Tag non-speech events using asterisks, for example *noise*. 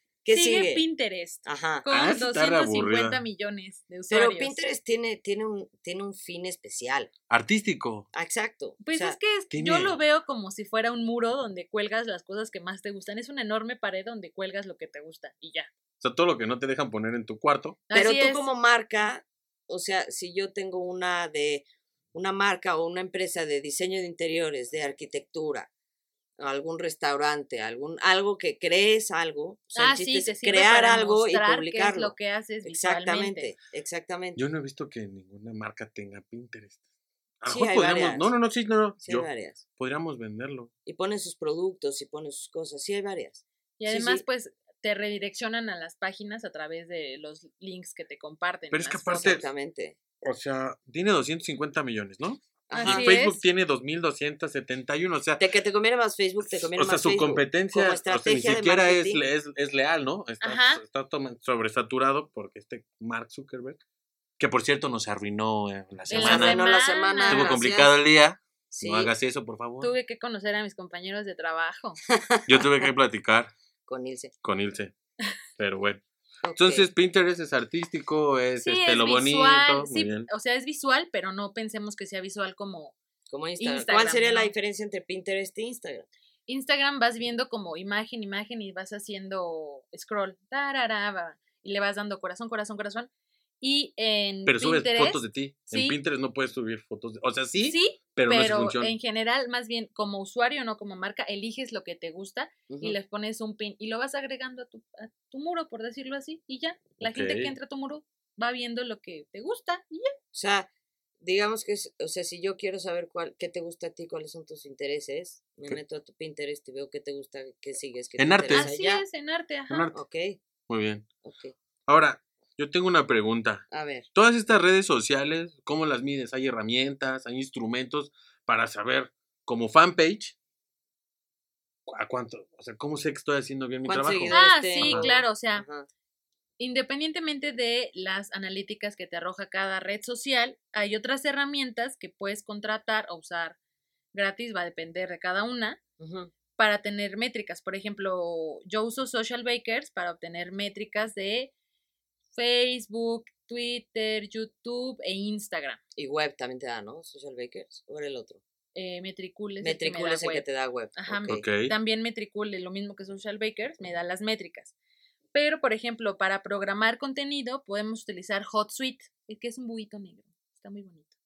¿Qué sigue, sigue? Pinterest Ajá. con Ah, esa está re 250 aburrida. millones de usuarios. Pero Pinterest tiene, tiene, un, tiene un fin especial. Artístico. Ah, Exacto. Pues o sea, es que es- tiene- yo lo veo como si fuera un muro donde cuelgas las cosas que más te gustan. Es una enorme pared donde cuelgas lo que te gusta y ya. O sea, todo lo que no te dejan poner en tu cuarto. Pero Así tú es. como marca, o sea, si yo tengo una de una marca o una empresa de diseño de interiores, de arquitectura, algún restaurante, algún algo que crees algo, o sea, pues, el ah, chiste sí, te es sirve crear para algo y mostrar publicarlo. qué es lo que haces exactamente, visualmente. exactamente. Yo no he visto que ninguna marca tenga Pinterest. A lo Sí, mejor hay podríamos- varias. No, no, no, sí, no, no. Sí Yo- hay varias. podríamos venderlo. Y ponen sus productos y ponen sus cosas, sí hay varias. Y Sí, además, sí. pues, te redireccionan a las páginas a través de los links que te comparten. Pero es en que las aparte- fotos. Exactamente. O sea, tiene 250 millones, ¿no? Así y Ajá. Facebook es. tiene 2.271. O sea, De que te conviene más Facebook, te conviene o sea más su Facebook. competencia como o sea, ni estrategia de siquiera es, marketing. le- es, es leal, ¿no? Está, Ajá. está toma- sobresaturado porque este Mark Zuckerberg, que por cierto nos arruinó eh, la En semana. semana. Arruinó la semana. Estuvo gracias. complicado el día. Sí, No hagas eso, por favor. Tuve que conocer a mis compañeros de trabajo. Yo tuve que platicar con Ilse. con *laughs* Ilse. Pero bueno. Ok. Entonces, Pinterest es artístico, es Sí, este, es lo visual, bonito. sí, muy bien. o sea, es visual, pero no pensemos que sea visual como como Instagram. Instagram, ¿Cuál sería la ¿no? diferencia entre Pinterest e Instagram? Instagram vas viendo como imagen, imagen y vas haciendo scroll, tararaba, y le vas dando corazón, corazón, corazón. Y en Pero subes Pinterest, fotos de ti. En sí. Pinterest no puedes subir fotos. de- O sea, sí, sí, pero, no es su pero, función. en general, más bien como usuario, no como marca, eliges lo que te gusta Ujú. y les pones un pin y lo vas agregando a tu, a tu muro, por decirlo así, y ya. La gente Ok. que entra a tu muro va viendo lo que te gusta y ya. O sea, digamos que, es- o sea, si yo quiero saber cuál, qué te gusta a ti, cuáles son tus intereses, me ¿Qué? meto a tu Pinterest y veo qué te gusta, qué sigues, qué En te arte. interesa Así ya. es, en arte, ajá. Un arte. Ok, Muy bien. ok. Ahora, yo tengo una pregunta. A ver, Todas estas redes sociales, ¿cómo las mides? ¿Hay herramientas, hay instrumentos para saber, como fanpage, a cuánto? O sea, ¿cómo sé que estoy haciendo bien mi ¿Cuántos trabajo? seguidores? Ah, este- sí, Ajá. claro, o sea, ajá. independientemente de las analíticas que te arroja cada red social, hay otras herramientas que puedes contratar o usar gratis, va a depender de cada una, ujú. para tener métricas. Por ejemplo, yo uso Social Bakers para obtener métricas de Facebook, Twitter, YouTube e Instagram. Y web también te da, ¿no? Social Bakers. ¿O era el otro? Eh, Metricool es el que me Metricool da es el que web. te da web. Ajá, ok. Ok. También Metricool, lo mismo que Social Bakers, me da las métricas. Pero, por ejemplo, para programar contenido podemos utilizar HotSuite, el que es un buguito negro. Está muy bonito.